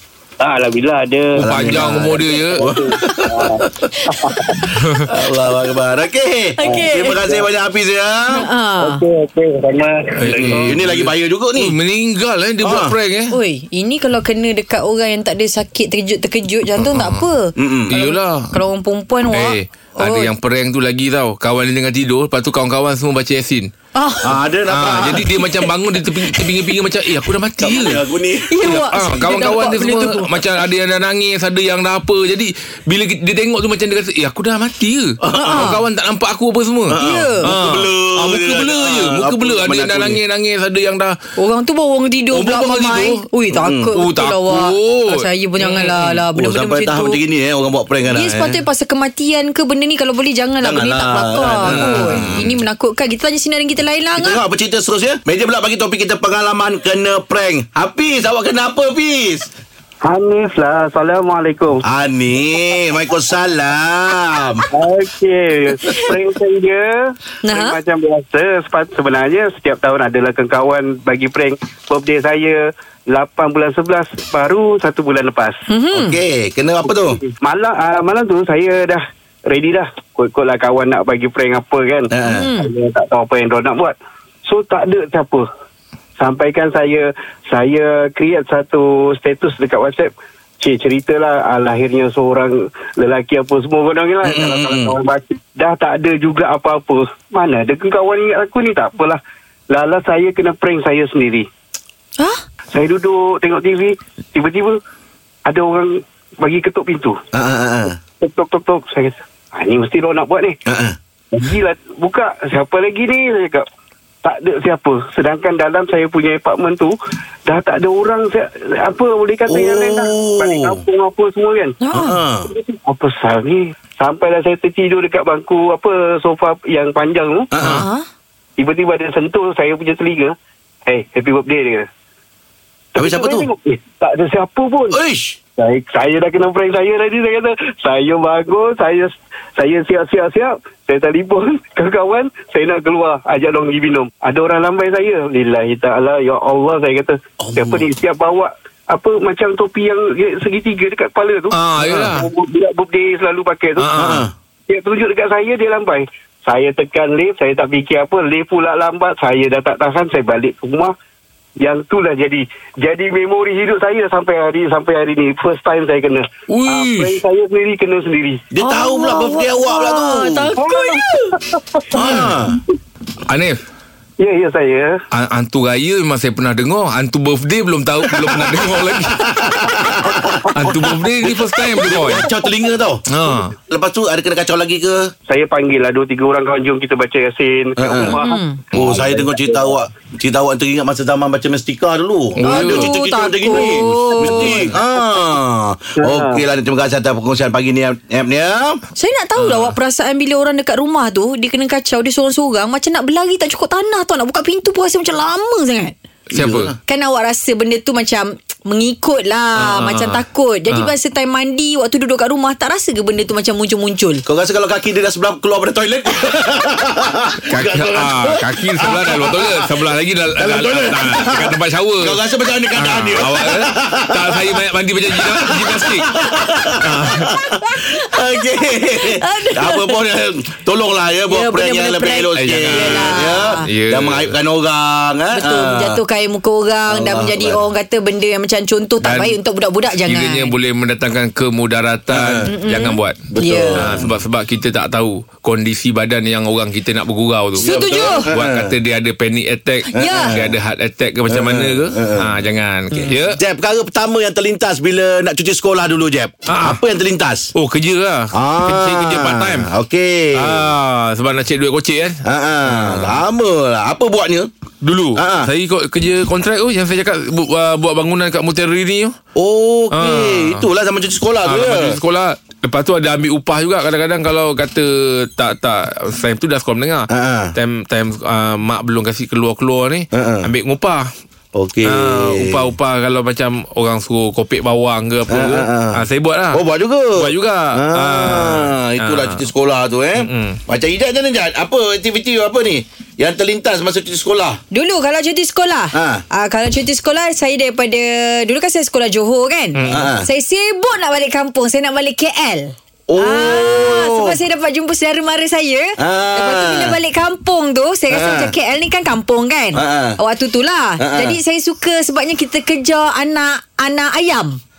ha, Alhamdulillah ada Panjang umur dia ya Allah akbar. Okey. Okey. Terima kasih banyak Hafiz ya. Ah. Okey, okey, sama Eh, Ini lagi bahaya juga eh, ni. Meninggal eh Dia Ah. buat prank eh Oi, ini kalau kena dekat orang yang tak ada sakit terkejut-terkejut jantung tak apa. Mm-mm. Iyalah Kalau orang perempuan awak Ha. Eh, ada yang prank tu lagi tau. Kawan dia tengah tidur, lepas tu kawan-kawan semua baca Yasin. ah. Ah, ada nampak. Ha, jadi dia macam bangun dia terping- terpinga-pinga macam, "Eh, aku dah mati Tak ke?" boleh aku ni. Ya, awak. Ah, kawan-kawan dia nampak benda semua tu. macam ada yang dah nangis, ada yang dah apa. Jadi bila ki- dia tengok tu macam dia kata, "Eh, aku dah mati ke?" Kawan-kawan tak nampak aku apa semua. Ya. Ah, blur ah, je. muka blur je. Ah, Muka apa blur. Ada mana yang dah aku ni? nangis-nangis, ada yang dah Orang tu baru orang tidur Oh, pula baru orang mamai. tidur? Ui takut Mm. Oh, betul awak. takut. Eh. Ah, Saya pun janganlah lah Oh, benda-benda sampai tahap macam macam tu. ni eh orang buat prank kan. Ya sepatutnya pasal kematian ke benda ni Kalau boleh janganlah Benda ni tak Janganlah. Eh, kelakar Jangan. Oi, Ini menakutkan Kita tanya sinaran kita lain Kita lah Angah. tengok apa cerita seterusnya ya. Meja pula bagi topik kita Pengalaman kena prank Hafiz awak kena apa Hafiz? Hanif lah. Assalamualaikum. Ani Waalaikumsalam Okey. Prank saya Nah. prank macam biasa. Sepat, sebenarnya setiap tahun adalah kawan bagi prank birthday saya 8 bulan 11 baru 1 bulan lepas. Okey Kena apa tu? Malam uh, malam tu saya dah ready dah. Kot-kot lah kawan nak bagi prank apa kan. Ha. Saya tak tahu apa yang dia nak buat. So tak ada siapa. Sampaikan saya saya create satu status dekat WhatsApp. Cik ceritalah ah, lahirnya seorang lelaki apa semua kau dengar lah. Kalau kalau kawan baca. Dah tak ada juga apa-apa. Mana ada ke kawan ingat aku ni tak apalah. Lala saya kena prank saya sendiri. Ha? Saya duduk tengok TV, tiba-tiba ada orang bagi ketuk pintu. Ha ha ha. Tok tok tok tok. Saya kata, ah, ni mesti dia nak buat ni. Ha ha. Gila buka siapa lagi ni saya cakap tak ada siapa sedangkan dalam saya punya apartment tu Dah tak ada orang saya, Apa boleh kata oh. yang lain dah Oh. Balik kampung apa semua kan Ha. Ha. Apa sal ni Sampailah saya tertidur dekat bangku Apa sofa yang panjang tu Ha. ha. Ha. Tiba-tiba dia sentuh saya punya telinga Hey happy birthday dia kata Habis siapa Saya tu? tengok, eh, tak ada siapa pun Uish. saya, saya dah kena prank saya tadi saya kata saya bangun saya saya siap-siap siap saya telefon kawan-kawan saya nak keluar ajak dong pergi minum ada orang lambai saya lillahi taala ya Allah saya kata Allah. siapa ni siap bawa apa macam topi yang segitiga dekat kepala tu Ah, yelah. budak birthday selalu pakai tu Ah, ah, ah. dia tunjuk dekat saya dia lambai saya tekan lift saya tak fikir apa lift pula lambat saya dah tak tahan saya balik ke rumah yang tu lah jadi jadi memori hidup saya sampai hari sampai hari ni first time saya kena Ui. Ah, friend saya sendiri kena sendiri Dia tahu pula birthday awak pula tu. Takutnya. Ha. Anif ya ya saya an- Hantu raya memang saya pernah dengar Hantu birthday belum tahu Belum pernah dengar lagi Hantu birthday ni first time dengar eh? Kacau telinga tau. Ha. Lepas tu ada kena kacau lagi ke? saya panggil lah dua tiga orang kawan jom kita baca yasin kat Ah, ah. rumah Oh, saya dengar cerita awak. Cerita awak teringat masa zaman baca mestika dulu. Oh, ada ya. cerita-cerita macam Takut. gini. Mesti. Ha. Okeylah, terima kasih atas perkongsian pagi ni, Em ya. ni. Saya nak tahu Ah. lah awak perasaan bila orang dekat rumah tu dia kena kacau dia seorang-seorang macam nak berlari tak cukup tanah tau nak buka pintu pun rasa macam lama sangat. Siapa? Kan awak rasa benda tu macam mengikut lah Ah. macam takut. Jadi Ah. masa time mandi waktu duduk kat rumah tak rasa ke benda tu macam muncul-muncul? Kau rasa kalau kaki dia dah sebelah keluar pada toilet? Kaki, ah, kaki sebelah dah luar toilet Sebelah lagi dah, dah, dah, dah, dah Dekat tempat shower Kau rasa macam mana keadaan dia? Ah, awak, eh? Tak saya banyak mandi macam gina- gimnastik Okey. Aduh. Tak apa pun eh, tolonglah ya buat Ya, prank yang benda-benda lebih prank. elok Eh, sikit. jangan. Ya. Ya. Dan mengayubkan orang eh. Betul Ah. menjatuhkan air muka orang dan Allah menjadi Akbar. orang kata benda yang macam contoh tak Dan baik untuk budak-budak jangan. Kiranya boleh mendatangkan Ah. kemudaratan Jangan buat Betul. Ya. Ah, Sebab-sebab kita tak tahu Kondisi badan yang orang kita nak bergurau tu Setuju. betul. Buat kata dia ada panic attack Ya. Hmm. Dia ada heart attack ke macam mana ke ah, Jangan okay. Ya Jeb, perkara pertama yang terlintas bila nak cuci sekolah dulu, Jeb. Ah. Apa yang terlintas? Oh kerja lah Kerja, kerja part time Ah. Okey. ah, Sebab nak cek duit kocik kan Ha ah. Lama lah. Apa buatnya? Dulu Ah. Saya ikut kerja kontrak tu Yang saya cakap bu, uh, Buat bangunan kat Mutiara ni tu Okey, Ah. itulah zaman cuci sekolah Ah, tu lepas ya. tu sekolah Lepas tu ada ambil upah juga Kadang-kadang kalau kata Tak tak Time tu dah sekolah menengah Ha, ha. Time time uh, Mak belum kasih keluar-keluar ni Ha, ha. Ambil ngupah Okey. Ah, upah-upah kalau macam orang suruh kopek bawang ke apa Ah, ke. ah, ah. Ah, saya buat lah. Oh buat juga Buat juga. ah, Itulah Ah. cuti sekolah tu eh Mm-mm. Macam Ijat macam mana Ijat Apa aktiviti apa ni Yang terlintas masa cuti sekolah Dulu kalau cuti sekolah Ha. ah, Kalau cuti sekolah Saya daripada Dulu kan saya sekolah Johor kan Ha. Saya sibuk nak balik kampung Saya nak balik KL Oh. Ah, sebab saya dapat jumpa saudara mara saya Ah. Lepas tu bila balik kampung tu Saya rasa Ah. macam KL ni kan kampung kan Ah. Waktu tu lah Ah. Jadi saya suka sebabnya kita kejar anak Anak ayam